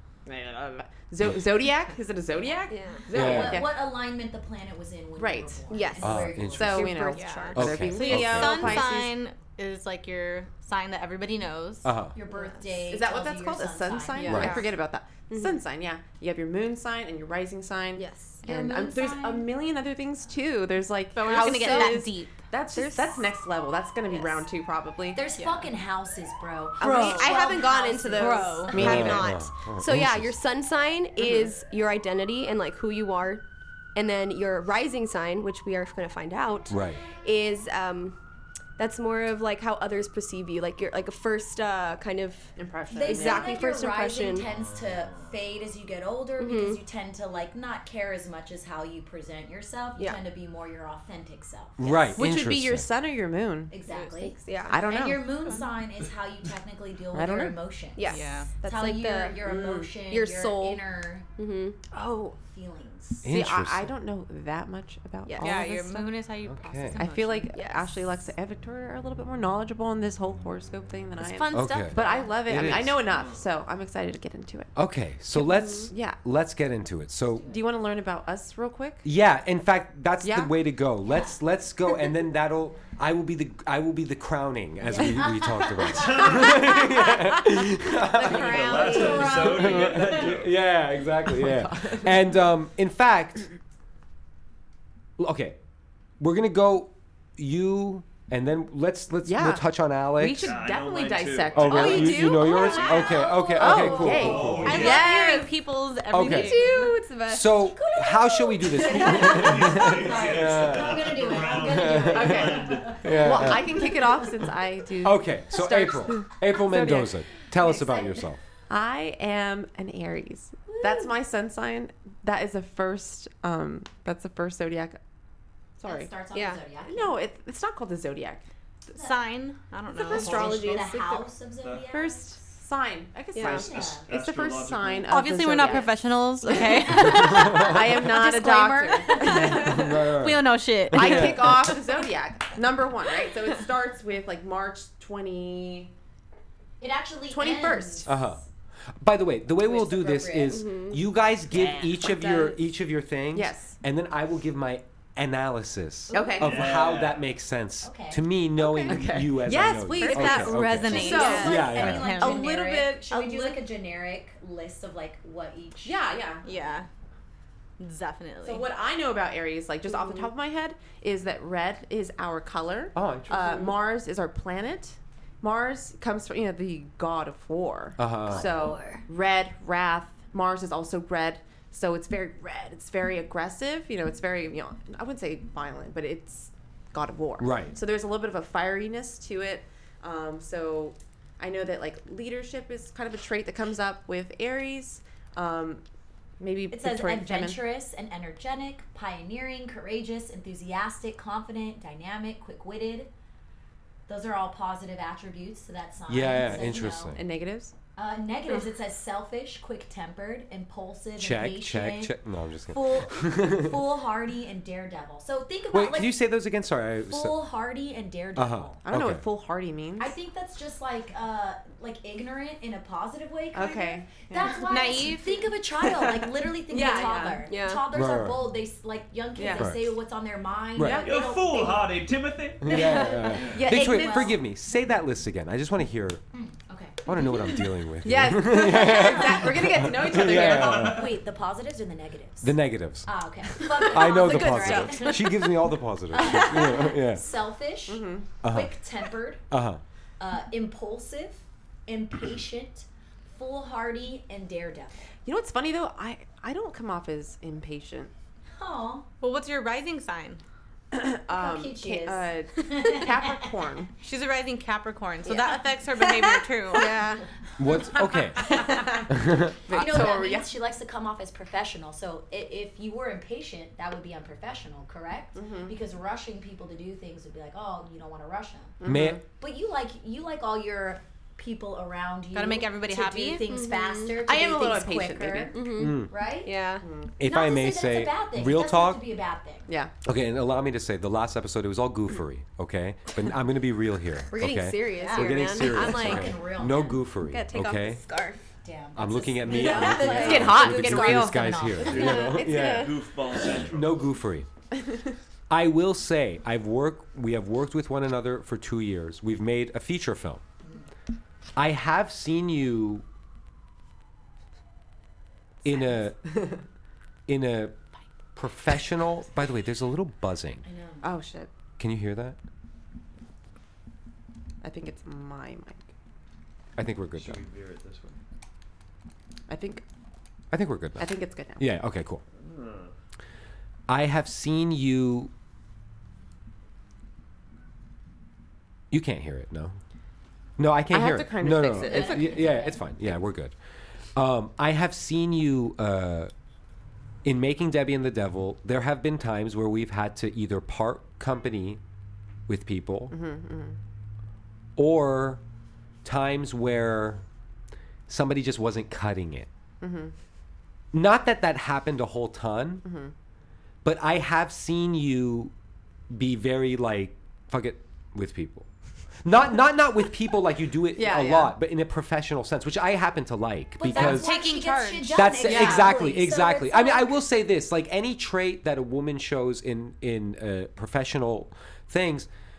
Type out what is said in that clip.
Zo- zodiac? Is it a zodiac? Yeah. Yeah. what, what alignment the planet was in when you Right. were born. Yes. and Ah, where you were interesting. So born. Your you know, birth yeah. chart. whether it be Okay, So your okay. Leo, sun Pisces. sign is like your sign that everybody knows. Uh-huh. your birthday. Is that what tells you that's your called? A sun sign? Yeah. Right. I forget about that. Sun sign, yeah. You have your moon sign and your rising sign. Yes. Your and um, moon there's a sign. million other things too. There's like But we're not gonna get that houses. deep. That's just, that's next level. That's gonna be round two probably. There's fucking houses, bro. Bro. I haven't gone into the those. Bro. I Me have neither. not. Oh, oh, So yeah, your interesting. sun sign is your identity and like who you are, and then your rising sign, which we are going to find out, Right. is um, that's more of like how others perceive you, like your like a first uh, kind of Impression. They yeah. exactly. Exactly, That your first rising impression. tends to fade as you get older Mm-hmm. because you tend to like not care as much as how you present yourself. You Yeah. tend to be more your authentic self. Right. Which would be your interesting. sun or your moon? Exactly. yeah. I don't know. And your moon sign is how you technically deal I with don't your know. emotions. Yes. Yeah. That's That's how like your the Mm. your Mm. emotion, your soul. inner hmm oh, feelings. see, I, I Interesting. don't know that much about Yeah. all Yeah, of this your stuff. moon is how you process. Okay. I feel like Yes. Ashley, Alexa, and Victoria are a little bit more knowledgeable on this whole horoscope thing than I It's am. fun Okay. stuff. But I love it. It I, mean, I is. know enough, so I'm excited to get into it. Okay, so let's yeah. let's get into it. So Do you want to learn about us real quick? yeah, in fact, that's Yeah. the way to go. Let's let's go, and then that'll I will be the I will be the crowning as we, we talked about. The last episode to get that joke. yeah, Oh exactly. yeah, and um, in fact, okay, we're gonna go you, and then let's let's Yeah. we'll touch on Alex. We should Yeah, I know definitely mine too. dissect. Oh, really? you, you, do? know Oh, yours? wow. Okay, okay, okay, Oh, cool, okay. cool, cool, cool. I Yeah. love hearing people's everything. Okay. Dude, it's the best. So, how should we do this? I'm gonna do it. I'm gonna do it. Okay. Yeah, Well, yeah. I can kick it off since I do. Okay, so April, April Mendoza, tell us about yourself. I am an Aries. That's my sun sign. That is the first. Um, that's the first zodiac. Sorry. That starts on Yeah. the zodiac. No, it, it's not called the zodiac. Sign. I don't know. astrology. The It's like the- house of zodiac. First sign. I guess Yeah. sign. Yeah. It's It's the first Astrological. sign. Of the Obviously, we're not zodiac. professionals, okay? I am not a Disclaimer. doctor. Right, right, we don't know shit. I Yeah. kick off the zodiac number one, right? So it starts with like March twenty. It actually 21st. Uh huh. By the way, the way we'll Which do is this appropriate. is Mm-hmm. you guys give Yeah. each of your each of your things. Yes. And then I will give my analysis Okay. of Yeah. how that makes sense Okay. to me, knowing Okay. you as I Yes, know you. please, if Okay, that okay. resonates. So- Yeah, Yeah, I mean, yeah, yeah. like A generic- little bit- Should a we do like little- a generic list of like what each? Yeah, yeah. Yeah. Definitely. So what I know about Aries, like just off Mm-hmm. the top of my head, is that red is our color. Oh, interesting. Uh, Mm-hmm. Mars is our planet. Mars comes from you know the god of war. Uh-huh. So red wrath. Mars is also red. So it's very red. It's very aggressive. You know, it's very you know I wouldn't say violent, but it's god of war. Right. So there's a little bit of a fieriness to it. Um, so I know that like leadership is kind of a trait that comes up with Aries. Um, maybe It says Victoria Gemini. adventurous and energetic, pioneering, courageous, enthusiastic, confident, dynamic, quick-witted. Those are all positive attributes to that sign. Yeah, yeah, So, you know, interesting. and negatives. uh, negatives. It says selfish, quick-tempered, impulsive, Check, check, impatient, check. No, I'm just kidding. Fool, foolhardy, and daredevil. So think about Wait, like can you say those again? Sorry. I, was- foolhardy and daredevil. uh-huh. I don't know okay. what foolhardy means. I think that's just like uh like ignorant in a positive way. Kind Okay, Of. yeah. That's why Naive? Think of a child. Like literally think Yeah, of a yeah. toddler. Yeah. Toddlers Right, are right. bold. They s- like young kids. Yeah. They Right. say what's on their mind. Right. They You're don't foolhardy, Timothy. Yeah, yeah, yeah. Yeah, Thanks, wait, ignorance- forgive me. Say that list again. I just want to hear. think- Okay. I want to know what I'm dealing with. Yes. Exact- We're gonna get to know each other Uh, here. Yeah. Wait, the positives or the negatives? The negatives. ah, okay. Fuck the I know the positives, right? positives. She gives me all the positives. yeah. yeah. Selfish, Mm-hmm. Uh-huh. quick-tempered, Uh huh. uh, impulsive, impatient, foolhardy, and daredevil. You know what's funny though? I I don't come off as impatient. Oh, well, what's your rising sign? how Um, cute she ca- is. uh, Capricorn. She's a rising Capricorn, so Yeah. that affects her behavior too. Yeah. What's okay? Mm-hmm. You know what that Victoria. means? She likes to come off as professional. So i- if you were impatient, that would be unprofessional, correct? Mm-hmm. Because rushing people to do things would be like, oh, you don't want to rush them. May But you like you like all your people around you. Gotta make everybody to happy. Do things Mm-hmm. faster. To I am do a little things impatient, quicker, right? yeah. if Not I to may say, say, that's a bad thing. It real doesn't have talk. to be a bad thing. Yeah. Okay, and allow me to say the last episode it was all goofery. Okay, but I'm gonna be real here. We're getting okay? serious Yeah. here, We're getting man. serious. I'm like, okay? Fucking real, no man. goofery. gotta take okay, off the scarf. Damn. I'm that's looking just- at me. I'm looking at It's you, getting I'm hot, looking it's at getting you real. guys here. It's you know? it's yeah. gonna- Goofball central. No goofery. I will say I've worked we have worked with one another for 2 years. We've made a feature film. I have seen you in a in a professional By the way, there's a little buzzing. I know. Oh shit. Can you hear that? I think it's my mic. I think we're good Should though. we veer it this way? I think I think we're good I now. think it's good now. Yeah. Okay. Cool. I have seen you. You can't hear it. No. No, I can't I hear have to it. kind of no, fix no, it. no. It's It's- y- Yeah, it's fine. Yeah, we're good. Um, I have seen you uh, in making Debbie and the Devil. There have been times where we've had to either part company with people, Mm-hmm, or times where somebody just wasn't cutting it. Mm-hmm. Not that that happened a whole ton, but I have seen you be very like fuck it with people. Not not not with people like you do it Yeah, a yeah. lot, but in a professional sense, which I happen to like But because that's why Taking she gets shit charge. done, that's exactly So it's exactly. I mean, I like- will say this: like any trait that a woman shows in in uh, professional things,